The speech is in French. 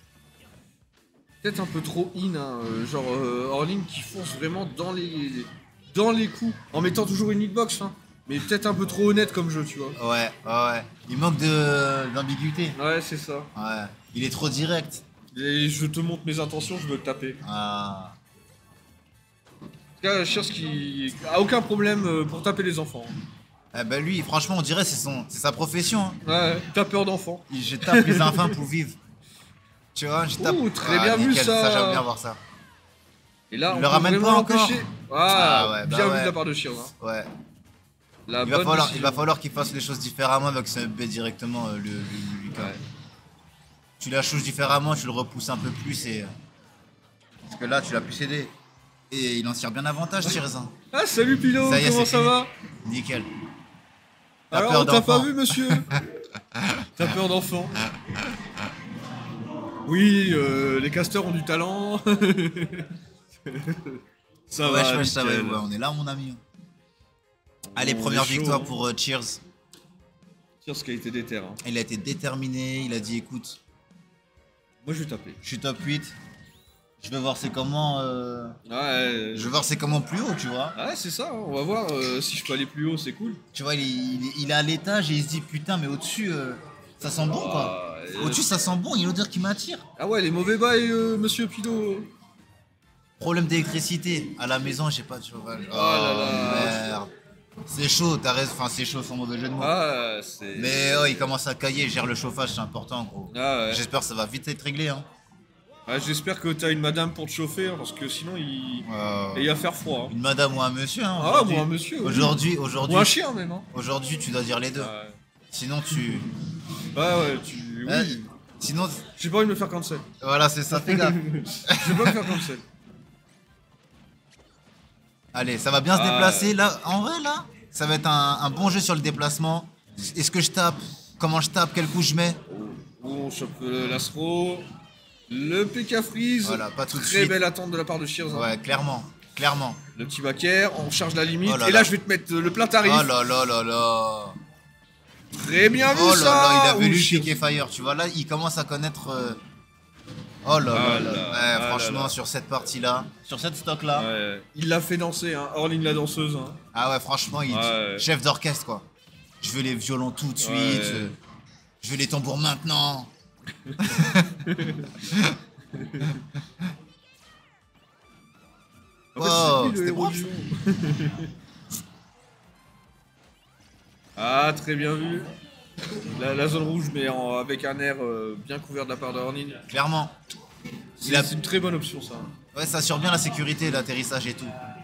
Peut-être un peu trop in, hein, euh, genre euh, Orlin qui fonce vraiment dans les dans les coups, en mettant toujours une hitbox, hein, mais peut-être un peu trop honnête comme jeu, tu vois. ouais, ouais. Il manque de- d'ambiguïté. Ouais, c'est ça. Ouais. Il est trop direct. Et je te montre mes intentions, je veux te taper. Ah. En tout cas, Shears qui a aucun problème euh, pour taper les enfants. hein. Eh ben lui, franchement, on dirait c'est son, c'est sa profession. hein. Ouais, tapeur d'enfants. Il- Je tape les enfants pour vivre. Tu vois, je tape. Ouh, très bien vu, ça. j'aime bien voir ça. Et là, Il on le peut ramène vraiment pas encore l'empêcher. Ah, Ah ouais, bah bien vu ouais. de la part de Shears. hein. Ouais. La Il va, bonne falloir, il décision. va falloir qu'il fasse les choses différemment avec ce B directement, euh, le, le, le Lucas. Ouais. Tu la choses différemment, tu le repousses un peu plus et. euh, Parce que là, tu l'as pu céder. Et il en tire bien avantage, Tirzin. Ah, salut Pilo, Ça y est, comment c'est ça fini. va? Nickel. Alors, on t'a pas vu, monsieur T'as peur d'enfant Oui, euh, les casteurs ont du talent. ça Ouais, va, ouais, ça va, nickel. ouais, on est là, mon ami. Allez, On première chaud, victoire hein. pour euh, Cheers. Ce qui a été déter. Hein. Il a été déterminé, il a dit écoute, Moi, je vais taper. je suis top 8. Je vais voir c'est comment. euh, Ouais, Je vais voir c'est comment plus haut, tu vois. ouais c'est ça. On va voir euh, si je peux aller plus haut, c'est cool. Tu vois, il est, il est- il est à l'étage et il se dit putain, mais au-dessus, euh, ça sent bon quoi. Ah, Au-dessus, ça sent bon, il y a l'odeur qui m'attire. Ah ouais, les mauvais bails, euh, monsieur Pilo. Problème d'électricité. À la maison, j'ai pas de chauffage. Oh, là là. merde. C'est chaud, t'as raison. Enfin, c'est chaud sans mauvais jeu de mots. Ah, c'est. Mais oh, il commence à cailler, gère le chauffage, c'est important gros. Ah ouais. J'espère que ça va vite être réglé. Hein. Ah, J'espère que t'as une madame pour te chauffer, hein, parce que sinon, il, Euh, il va faire froid. hein. Une madame ou un monsieur. Hein, Ah, aujourd'hui. ou un monsieur. oui. Aujourd'hui, Ou un aujourd'hui, chien, même. Hein. aujourd'hui, tu dois dire les deux. Ouais. Sinon, tu. Bah ouais, tu. Oui. Hein, Sinon, J'ai pas envie de me faire cancel. voilà, c'est ça, fais gaffe. Je vais pas me faire cancel. Allez, ça va bien se Ah. déplacer. Là, en vrai, là, ça va être un, un bon jeu sur le déplacement. Est-ce que je tape? Comment je tape? Quel coup je mets? Bon, on chope euh, l'astro. Le PK freeze. Voilà, pas tout de Très suite. belle attente de la part de Shears. hein. Ouais, clairement. Clairement. Le petit backer, on charge la limite. Oh là et là, là. je vais te mettre le plein tarif. Oh là là là là Très bien vu Oh là ça là, il avait Ouh, lu Shears. Pick et Fire, tu vois, là, il commence à connaître... euh, Oh là Ah là là, là. ah Ouais, là franchement, là. sur cette partie-là, sur cette stock-là, Ouais, il l'a fait danser, hein. Orline la danseuse. Hein. ah ouais, franchement, il Ouais. chef d'orchestre, quoi. Je veux les violons tout de suite, Ouais. euh, je veux les tambours maintenant. Wow, c'était jeu. ah, très bien vu. La, la zone rouge, mais en- avec un air euh, bien couvert de la part de. Clairement. C'est Il a- c'est une très bonne option, ça. Ouais, ça assure bien la sécurité, l'atterrissage et tout.